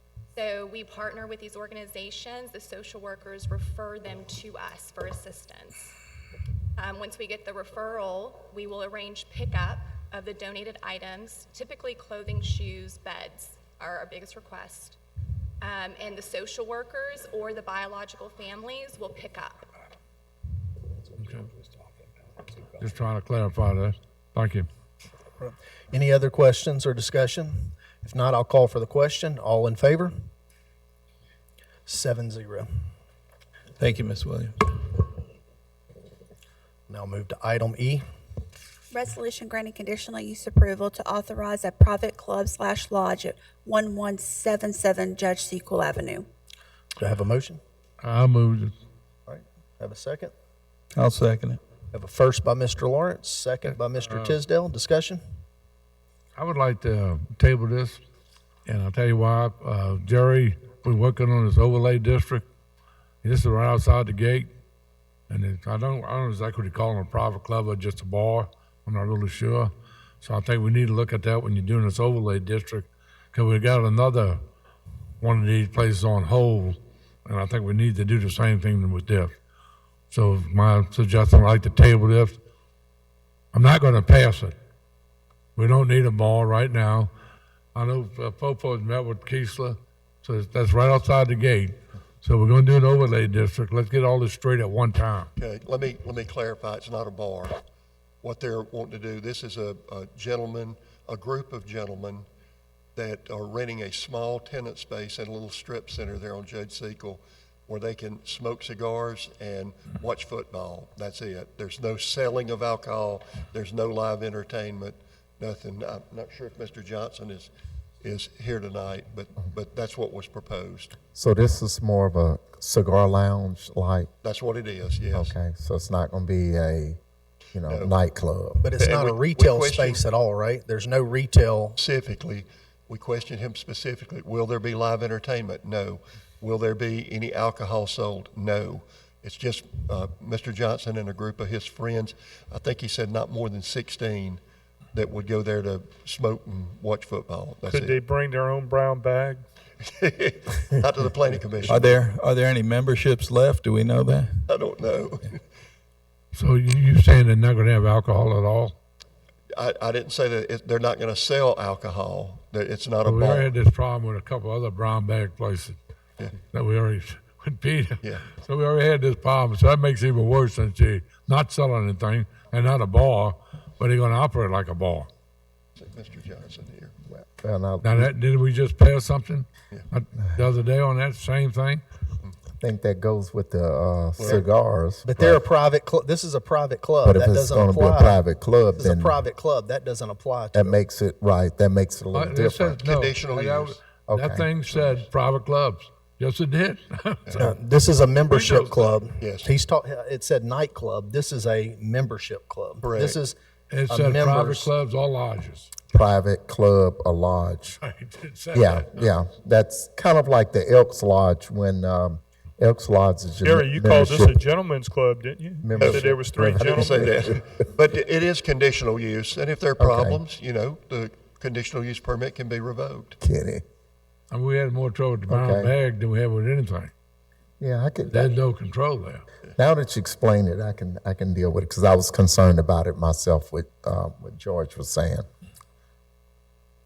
So we partner with these organizations. The social workers refer them to us for assistance. Um, once we get the referral, we will arrange pickup of the donated items, typically clothing, shoes, beds are our biggest request. Um, and the social workers or the biological families will pick up. Just trying to clarify that. Thank you. Any other questions or discussion? If not, I'll call for the question. All in favor? Seven zero. Thank you, Ms. Williams. Now move to item E. Resolution granting conditional use approval to authorize a private club slash lodge at 1177 Judge Sequel Avenue. Do I have a motion? I moved it. All right, have a second? I'll second it. Have a first by Mr. Lawrence, second by Uh, Mr. Tisdale. Discussion? I would like to uh, table this, and I'll tell you why. Uh, Jerry, we're working on this overlay district. This is right outside the gate, and it, I don't, I don't know exactly what you call it, a private club or just a bar. I'm not really sure. So I think we need to look at that when you're doing this overlay district, because we got another one of these places on hold, and I think we need to do the same thing with this. So my suggestion, I'd like to table this. I'm not going to pass it. We don't need a mall right now. I know uh, Popo's met with Keesler, so it's- that's right outside the gate. So we're going to do an overlay district. Let's get all this straight at one time. Okay, let me, let me clarify, it's not a bar. What they're wanting to do, this is a a gentleman, a group of gentlemen that are renting a small tenant space in a little strip center there on Judge Sequel where they can smoke cigars and watch football. That's it. There's no selling of alcohol, there's no live entertainment, nothing. I'm not sure if Mr. Johnson is, is here tonight, but, but that's what was proposed. So this is more of a cigar lounge like, That's what it is, yes. okay, so it's not gonna be a, you know, nightclub. But it's And not we- a we retail question- space at all, right? There's no retail. specifically, we questioned him specifically, will there be live entertainment? No. Will there be any alcohol sold? No. It's just uh, Mr. Johnson and a group of his friends, I think he said not more than 16, that would go there to smoke and watch football. That's Could they it. bring their own brown bag? Not to the planning Are commission. there, are there any memberships left? Do we know that? I don't know. So you, you saying they're not going to have alcohol at all? I, I didn't say that it- they're not going to sell alcohol, that it's not a We already bar. had this problem with a couple other brown bag places that we already, with Peter. Yeah. So we already had this problem. So that makes it even worse since they're not selling anything and not a bar, but they're going to operate like a bar. Mr. Johnson here. Well, now, Now, I that, did we just pass something uh, the other day on that same thing? think that goes with the uh, cigars. But they're a private club. This is a private club. But That if it's doesn't gonna be a apply. private club, This is a then that private club. That doesn't apply to it. makes it, right, that makes it a Uh, little it different. says no. Conditional Like, I- use. That Okay. thing said private clubs. Yes, it did. No, This is a membership club. Yes. He's taught, it said nightclub. This is a membership club. Correct. This is It a said private Uh, members. clubs or lodges. Private club, a lodge. It said Yeah, that. yeah, that's kind of like the Elks Lodge when, um, Elks Lodge is. your Gary, you called this a membership. gentleman's club, didn't you? You Membership. said there was three I didn't gentlemen. say that. But it is conditional use, and if there are problems, you know, the conditional use permit can be revoked. Kidding. And we had more trouble with the brown Okay. bag than we had with anything. Yeah, I could, There's no control there. Now that you explain it, I can I can deal with it because I was concerned about it myself. With uh, what George was saying,